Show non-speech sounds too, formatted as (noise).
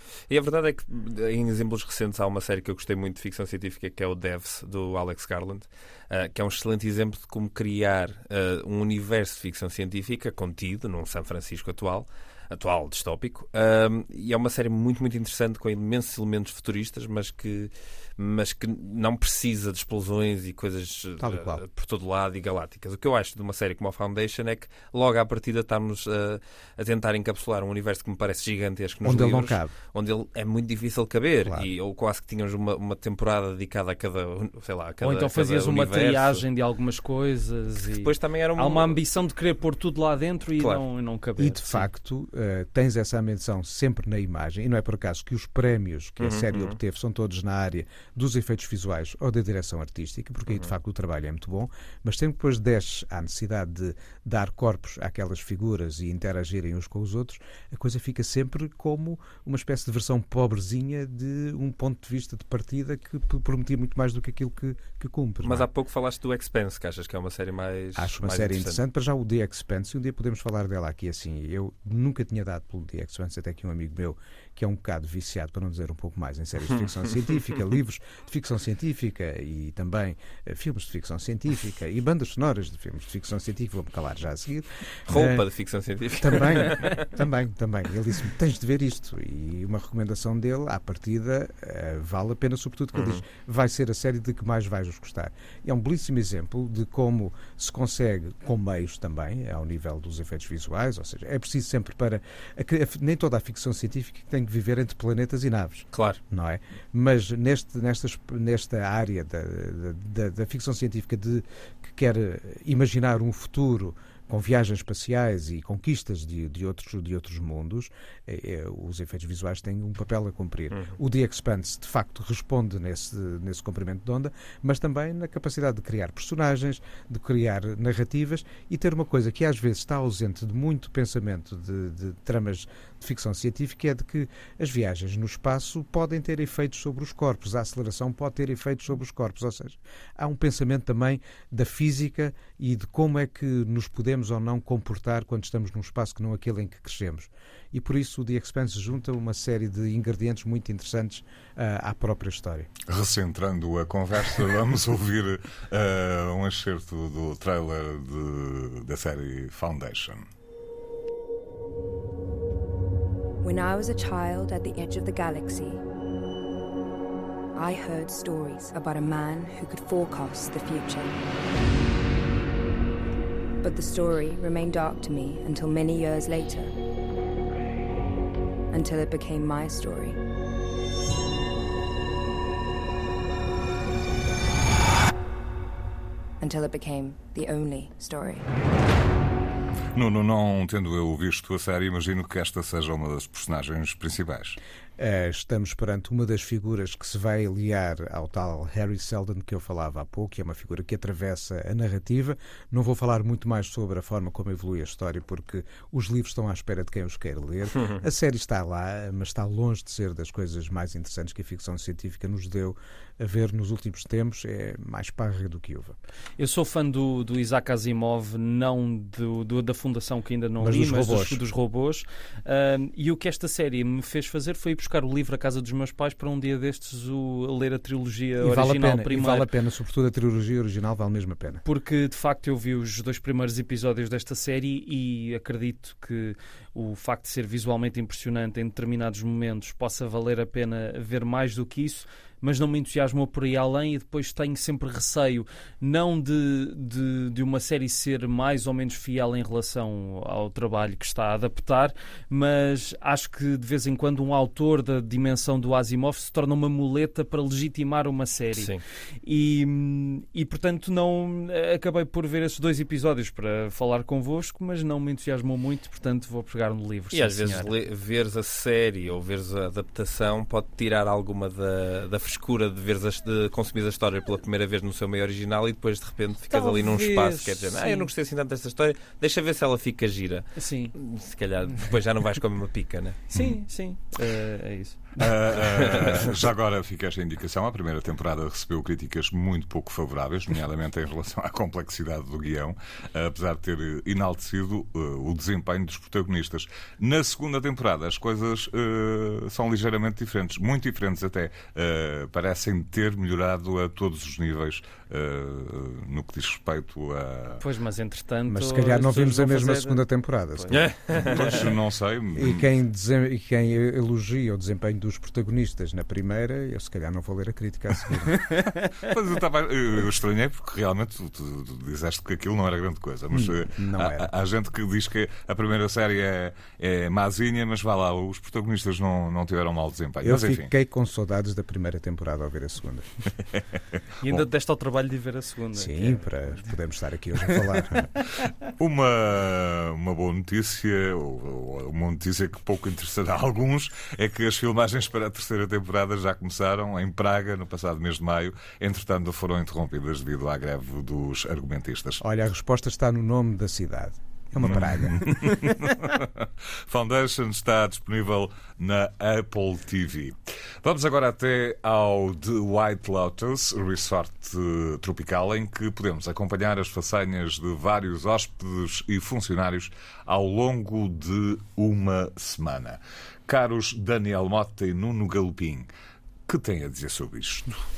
E a verdade é que, em exemplos recentes, há uma série que eu gostei muito de ficção científica, que é o Devs, do Alex Garland, ah, que é um excelente exemplo de como criar ah, um universo de ficção científica contido num São Francisco atual, atual, distópico, ah, e é uma série muito, muito interessante, com imensos elementos futuristas, mas que, mas que não precisa de explosões e coisas qual. por todo lado e galácticas. O que eu acho de uma série como a Foundation é que, logo à partida, estamos ah, a tentar encapsular um universo que me parece gigantesco nos Onde ele não livros cabe. onde ele é muito difícil caber Claro. e ou quase que tínhamos uma, uma temporada dedicada a cada, sei lá, a cada Ou então cada fazias uma universo. triagem de algumas coisas e Depois também era um... há uma ambição de querer pôr tudo lá dentro e Claro. não, não caber. E de Sim. facto, eh, tens essa menção sempre na imagem, e não é por acaso que os prémios que a Uhum, série uhum. obteve são todos na área dos efeitos visuais ou da direção artística, porque Uhum. aí de facto o trabalho é muito bom, mas sempre que depois desces à necessidade de dar corpos àquelas figuras e interagirem uns com os outros, a coisa fica sempre como uma espécie de versão pobrezinha de um ponto de vista de partida que prometia muito mais do que aquilo que, que cumpre. Mas é? há pouco falaste do Expense, que achas que é uma série mais Acho uma mais série interessante. Para já o The Expanse, e um dia podemos falar dela aqui assim. Eu nunca tinha dado pelo The Expanse, até que um amigo meu, que é um bocado viciado, para não dizer um pouco mais, em séries de (laughs) ficção científica, livros de ficção científica e também eh, filmes de ficção científica e bandas sonoras de filmes de ficção científica, vou-me calar já a seguir. Roupa Eh, de ficção científica. também, (laughs) também, também. Ele disse-me: tens de ver isto. E uma recomendação dele, à partida, eh, vale a pena, sobretudo, que ele diz: vai ser a série de que mais vais gostar. E é um belíssimo exemplo de como se consegue, com meios também, ao nível dos efeitos visuais, ou seja, é preciso sempre para. nem toda a ficção científica tem que viver entre planetas e naves Claro. não é? Mas neste, nestas, nesta área da, da- da, ficção científica de, que quer imaginar um futuro com viagens espaciais e conquistas de, de, outros, de outros mundos, eh, eh, os efeitos visuais têm um papel a cumprir. O The Expanse, de facto, responde nesse, nesse comprimento de onda, mas também na capacidade de criar personagens, de criar narrativas e ter uma coisa que às vezes está ausente de muito pensamento de, de tramas de ficção científica, é de que as viagens no espaço podem ter efeitos sobre os corpos, a aceleração pode ter efeitos sobre os corpos, ou seja, há um pensamento também da física e de como é que nos podemos ou não comportar quando estamos num espaço que não aquele em que crescemos. E por isso o The Expanse junta uma série de ingredientes muito interessantes ah, à própria história. Recentrando a conversa, (laughs) vamos ouvir eh, um excerto do trailer de- da série Foundation. When I was a child at the edge of the galaxy, I heard stories about a man who could forecast the future. But the story remained dark to me until many years later, until it became my story. Until it became the only story. Nuno, não tendo eu visto a série, imagino que esta seja uma das personagens principais. Uh, estamos perante uma das figuras que se vai aliar ao tal Harry Seldon que eu falava há pouco, que é uma figura que atravessa a narrativa. Não vou falar muito mais sobre a forma como evolui a história, porque os livros estão à espera de quem os queira ler. (laughs) A série está lá, mas está longe de ser das coisas mais interessantes que a ficção científica nos deu a ver nos últimos tempos. É mais parra do que uva. Eu sou fã do, do Isaac Asimov, não do, do da fundação que ainda não mas li, dos mas robôs. dos, dos robôs. Uh, e o que esta série me fez fazer foi buscar o livro à casa dos meus pais para um dia destes o, ler a trilogia E original vale a pena, primeiro. vale a pena, sobretudo a trilogia original, vale mesmo a pena. Porque de facto eu vi os dois primeiros episódios desta série e acredito que o facto de ser visualmente impressionante em determinados momentos possa valer a pena ver mais do que isso mas não me entusiasmou por aí além e depois tenho sempre receio, não de, de, de, uma série ser mais ou menos fiel em relação ao trabalho que está a adaptar, mas acho que de vez em quando um autor da dimensão do Asimov se torna uma muleta para legitimar uma série. Sim. E, e portanto não acabei por ver esses dois episódios para falar convosco, mas não me entusiasmou muito, portanto vou pegar no livro. E às vezes veres a série ou veres a adaptação pode tirar alguma da, da frescura de, ver de consumir a história pela primeira vez no seu meio original e depois de repente ficas Talvez, ali num espaço, quer dizer, sim. ah, eu não gostei assim tanto desta história, deixa ver se ela fica gira. Sim. Se calhar depois já não vais comer uma pica, né? Sim, sim, é, é isso. Uh, uh, já agora fica esta indicação. A primeira temporada recebeu críticas muito pouco favoráveis, nomeadamente em relação à complexidade do guião, uh, apesar de ter enaltecido o desempenho dos protagonistas. Na segunda temporada, as coisas são ligeiramente diferentes, muito diferentes até. parecem ter melhorado a todos os níveis no que diz respeito a. Pois, mas entretanto. Mas se calhar não vimos a mesma fazer... segunda temporada. Pois, não sei. E quem, e quem elogia o desempenho dos protagonistas na primeira, eu se calhar não vou ler a crítica a seguir. (laughs) mas eu, tava, eu estranhei porque realmente tu, tu, tu, disseste que aquilo não era grande coisa. Mas não há, era. há, gente que diz que a primeira série é, é mazinha, mas vá lá, os protagonistas não, não tiveram mau desempenho. Eu mas, enfim. fiquei com saudades da primeira temporada ao ver a segunda. (laughs) e ainda deste ao trabalho de ver a segunda. Sim, é... para podermos estar aqui hoje a falar. (laughs) uma, uma boa notícia, ou, uma notícia que pouco interessará a alguns, é que as filmagens para a terceira temporada já começaram em Praga no passado mês de maio. Entretanto, foram interrompidas devido à greve dos argumentistas. Olha, a resposta está no nome da cidade. É uma praga. (laughs) Foundation está disponível na Apple TV. Vamos agora até ao The White Lotus, resort tropical, em que podemos acompanhar as façanhas de vários hóspedes e funcionários ao longo de uma semana. Caros Daniel Mota e Nuno Galopim, que têm a dizer sobre isto?